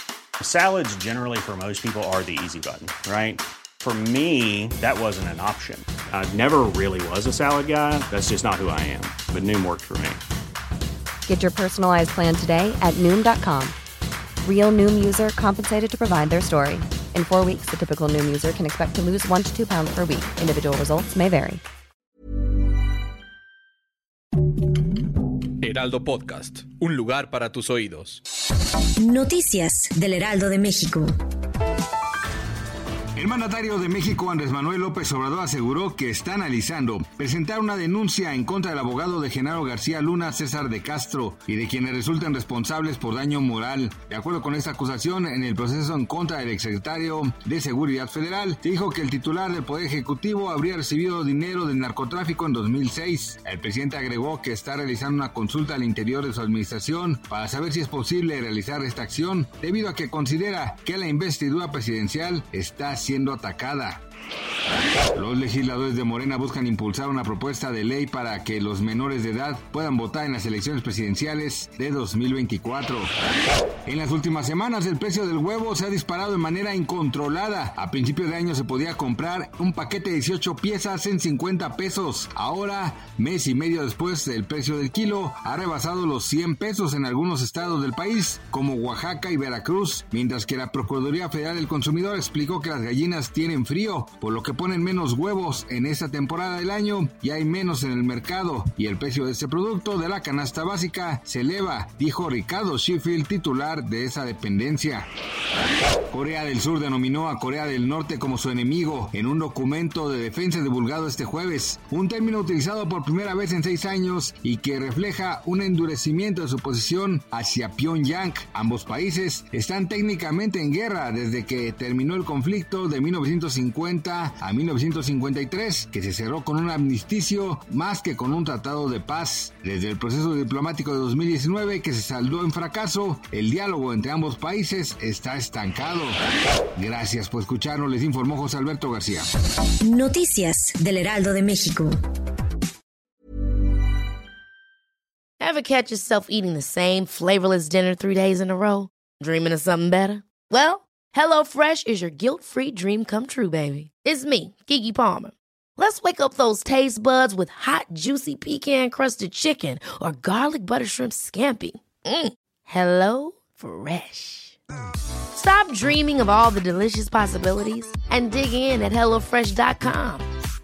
Salads, generally, for most people, are the easy button, right? For me, that wasn't an option. I never really was a salad guy. That's just not who I am. But Noom worked for me. Get your personalized plan today at Noom.com. Real Noom user compensated to provide their story. In four weeks, the typical Noom user can expect to lose one to two pounds per week. Individual results may vary. Heraldo Podcast, un lugar para tus oídos. Noticias del Heraldo de México. El mandatario de México, Andrés Manuel López Obrador, aseguró que está analizando presentar una denuncia en contra del abogado de Genaro García Luna, César de Castro, y de quienes resulten responsables por daño moral. De acuerdo con esta acusación, en el proceso en contra del exsecretario de Seguridad Federal, dijo que el titular del Poder Ejecutivo habría recibido dinero del narcotráfico en 2006. El presidente agregó que está realizando una consulta al interior de su administración para saber si es posible realizar esta acción, debido a que considera que la investidura presidencial está siendo atacada. Los legisladores de Morena buscan impulsar una propuesta de ley para que los menores de edad puedan votar en las elecciones presidenciales de 2024. En las últimas semanas el precio del huevo se ha disparado de manera incontrolada. A principios de año se podía comprar un paquete de 18 piezas en 50 pesos. Ahora, mes y medio después, el precio del kilo ha rebasado los 100 pesos en algunos estados del país, como Oaxaca y Veracruz, mientras que la Procuraduría Federal del Consumidor explicó que las gallinas tienen frío, por lo que ponen menos huevos en esta temporada del año y hay menos en el mercado y el precio de este producto de la canasta básica se eleva, dijo Ricardo Sheffield, titular de esa dependencia. Corea del Sur denominó a Corea del Norte como su enemigo en un documento de defensa divulgado este jueves, un término utilizado por primera vez en seis años y que refleja un endurecimiento de su posición hacia Pyongyang. Ambos países están técnicamente en guerra desde que terminó el conflicto de 1950 a 1953, que se cerró con un amnisticio más que con un tratado de paz. Desde el proceso diplomático de 2019, que se saldó en fracaso, el diálogo entre ambos países está estancado. Gracias por escucharnos, les informó José Alberto García. Noticias del Heraldo de México. Ever catch yourself eating the same flavorless dinner three days in a row? Dreaming of something better? Well, HelloFresh is your guilt-free dream come true, baby. It's me, Gigi Palmer. Let's wake up those taste buds with hot, juicy pecan-crusted chicken or garlic butter shrimp scampi. Mm. Hello Fresh. Stop dreaming of all the delicious possibilities and dig in at HelloFresh.com.